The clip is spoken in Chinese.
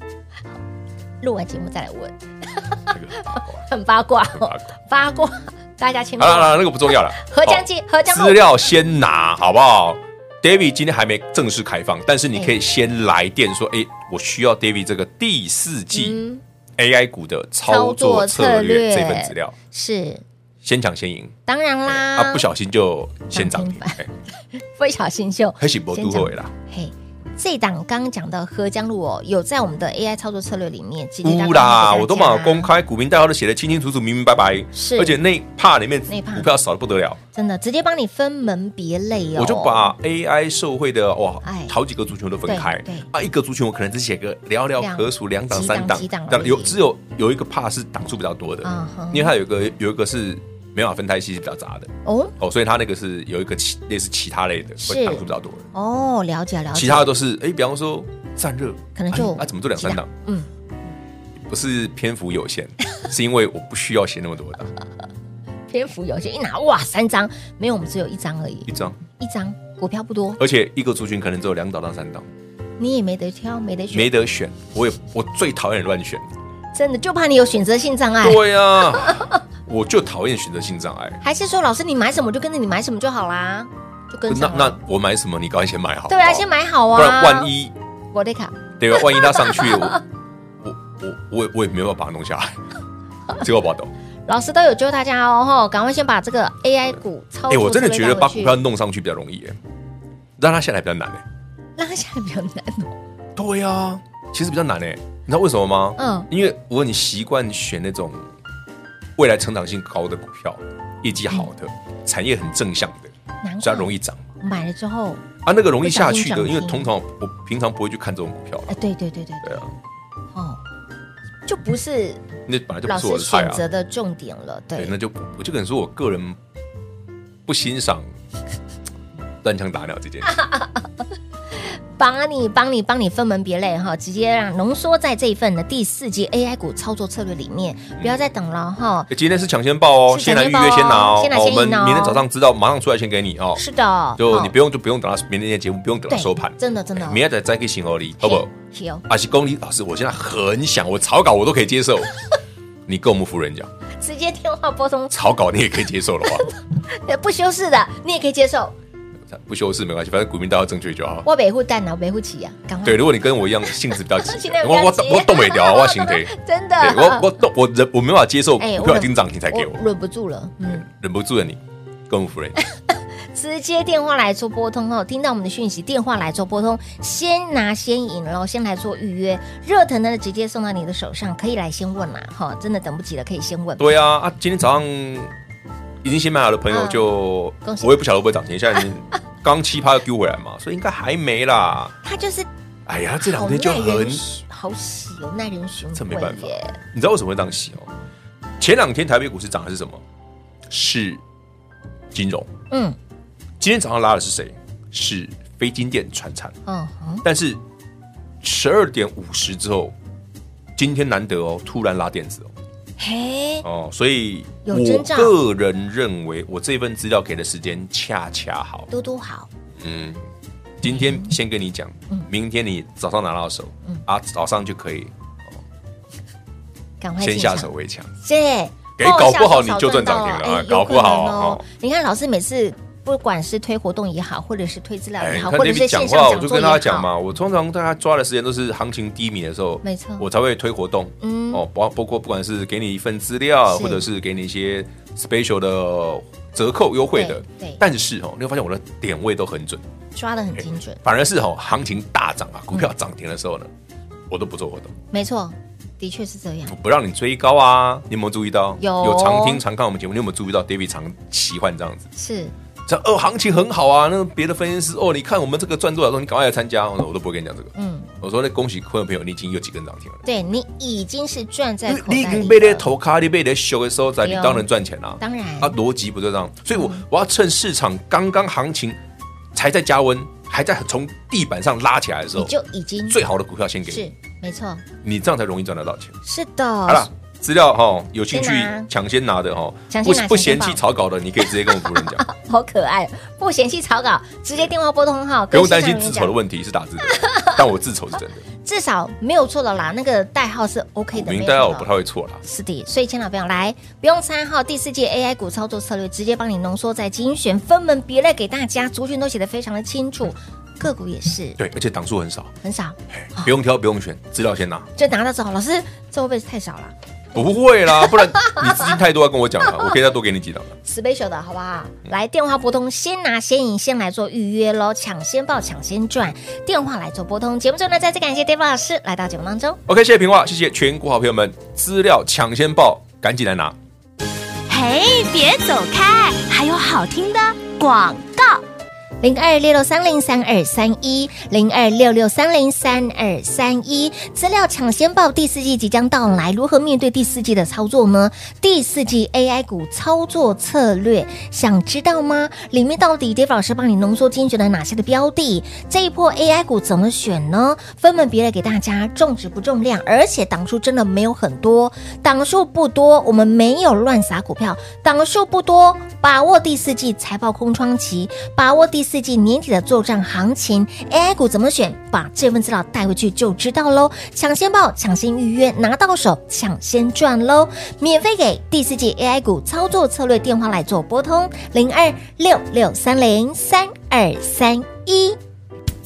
录完节目再来问， 那个很八卦很八卦很八哦，八卦。卦，大家千好万了好了，那个不重要了。合江街、合江资路，料先拿好不好？David 今天还没正式开放，但是你可以先来电说，哎、我需要 David 这个第四季嗯， AI 股的操作策略这份资料，是先抢先赢当然啦，啊，不小心就先涨停涨，停哎不小心就还是博都后啦，嘿。这档刚讲到合江路哦，有在我们的 AI 操作策略里面直接不打广告啦，给大我都把家公开股民代号都写得清清楚楚、明明白白，啊是而且那 part 里面那一 part 股票少的不得了，真的直接帮你分门别类哦，我就把 AI 受惠的哇哎，好几个族群我都分开对对。啊，一个族群我可能只写个寥寥可数两档、几档三档几档，但有而已只有有一个怕是档数比较多的嗯哼，因为它有一个有一个是没办法分太细，是比较杂的哦哦，所以它那个是有一个其类似其他类的，是会档数比较多的。哦，了解了解，其他的都是哎，比方说散热，可能就哎啊怎么做两三档？嗯，不是篇幅有限， 是因为我不需要写那么多档，篇幅有限，一拿哇三张，没有我们只有一张而已一，张，一张股票不多，而且一个族群可能只有两档到三档，你也没得挑，没得选，没得选。我也我最讨厌乱选。真的就怕你有选择性障碍。对呀、我就讨厌选择性障碍。还是说老师你买什么就跟着你买什么就好啦，就跟那上啦那我买什么？你赶快先买好。对啊，好不好先。买好啊，不然万一我得卡对啊吧？万一它上去，我我我我也我也没办法把它弄 下来，这个我不懂。老师都有教大家哦，吼，赶快先把这个 AI 股操作、哎，我真的觉得把股票弄上去比较容易，哎让它下来比较难哎。拉下来比较难哦，对呀，其实比较难哎，你知道为什么吗？嗯，因为我很习惯选那种未来成长性高的股票，业绩好的，嗯产业很正向的，难比较怪容易涨。买了之后，啊，那个容易下去不小心涨的，停因为通常我平常不会去看这种股票啦哎，对对对对对啊，哦，就不是那本来就老不是我师的菜选啊。择的重点了，对，对那就不我就跟你说，我个人不欣赏乱枪打鸟这件 事。帮你帮你帮你分门别类哈，直接让浓缩在这一份的第四季 AI 股操作策略里面，嗯不要再等了哈。哎诶今天是抢先报哦，是先来预抢约先先拿报哦哦先拿，好先我赢哦们明天早上知道，马上出来先给你哦。是的，就你哦不用就不用等到明天的节目，不用等到对收盘，真的真的明天再再给行合理，好不好？是哦，阿西公里老师，我现在很想，我草稿我都可以接 受。你跟我们夫人讲，直接电话拨通，草稿你也可以接受的话， 呃不修饰的你也可以接受。不修饰没关系，反正股民大家正确就好。啊我北户蛋脑，北户起呀，赶快 对，如果你跟我一样性子比较急现 在，比较我我急我动不掉啊，我 心腿。真的对，我我动我忍我没办法接受哎股我票忍已经涨停才给我，忍不住了，嗯。忍不住的你，跟我夫人，直接电话来做拨通哦，听到我们的讯息，电话来做拨通，先拿先赢，然后先来做预约，热腾腾的直接送到你的手上，可以来先问啦，哈，真的等不及了，可以先问。对啊啊，今天早上已经先买好的朋友嗯就恭，喜我也不晓得会不会涨停，现在已经刚七趴又丢回来嘛，所以应该还没啦。 他就是哎呀，这两好天就耐很人，寻好喜哦，耐人寻味，这没办法，你知道为什么会这样洗哦？前两天台北股市涨的是什么？是金融。嗯今天早上拉的是谁？是非金电传产。嗯哼，但是十二点五十之后，今天难得哦，突然拉电子哦，嘿，哦，所以有我征兆个人认为，我这份资料给的时间恰恰好。嘟嘟好，嗯，今天先跟你讲，嗯明天你早上拿到手，啊，早上就可以赶快先进下场手为强。对，给哦搞下不手好你少就赚赚到涨停哎了啊有搞可不好能哦哦。你看老师每次不管是推活动也好，或者是推资料也你好，看或者是 David 线讲上话，我讲就座跟也大家讲好，嘛，我通常大家抓的时间都是行情低迷的时候，没错我才会推活动。嗯哦，包包括不管是给你一份资料，是或者是给你一些 special 的折扣优惠的对对，但是哦，你会发现我的点位都很准，抓的很精准，反而是哦行情大涨嗯啊，股票涨停的时候呢，我都不做活动，没错，的确是这样我。不让你追高啊。你有没有注意到？有有常听常看我们节目，你有没有注意到 David 常喜欢这样子？是这哦行情很好啊，那个别的分析师哦，你看我们这个赚多少东西，你赶快来参加。我说我都不会跟你讲这个，嗯，我说那恭喜观众朋友，你已经有几根涨停了。对你已经是赚在你口你已袋经里被那了，头卡，你被那修的时候，在你对哦当然赚钱啦、啊。当然啊，逻辑不就这样？所以我我要趁市场刚刚行情才在加温，还在从地板上拉起来的时你候，就已经最好的股票先给是你，没错，你这样才容易赚得到钱。是好了的，。资料哈、哦，有兴趣先拿抢先拿的哈、抢先哦，不拿不抢先嫌报弃草稿的，你可以直接跟我夫人讲， 好可爱，不嫌弃草稿，直接电话拨通号，不跟用担线心上人员字丑的讲问题是打字的，但我字丑是真的。至少没有错了啦，那个代号是 OK 股的，民没代号错我不太会错啦。是的，所以千老朋友来，不用参号第四届 AI 股操作策略，直接帮你浓缩在精选分门别类给大家，族群都写得非常的清楚，个股也是对，而且档数很少，哎很少，不用挑，不用选，资料先拿。就拿到之后，老师这会不会太少了不会啦，不然你资金太多要跟我讲了，我可以再多给你几档了。 ？special 的好不好？来电话拨通，先拿先赢，先来做预约喽，抢先报，抢先赚，电话来做拨通。节目中呢，再次感谢 David 老师来到节目当中。 OK，谢谢平话，谢谢全国好朋友们，资料抢先报，赶紧来拿。嘿，别走开，还有好听的广告。零二六六三零三二三一，零二六六三零三二三一。资料抢先报，第四季即将到来，如何面对第四季的操作呢？第四季 AI 股操作策略，想知道吗？里面到底 Dave 老师帮你浓缩精选了哪些的标的？这一波 AI 股怎么选呢？分门别类给大家，重质不重量，而且档数真的没有很多，档数不多，我们没有乱撒股票，档数不多，把握第四季财报空窗期，把握第四季年底的作战行情，AI 股怎么选？把这份资料带回去就知道喽。抢先报，抢先预约，拿到手抢先赚喽！免费给第四季 AI 股操作策略电话来做拨通零二六六三零三二三一。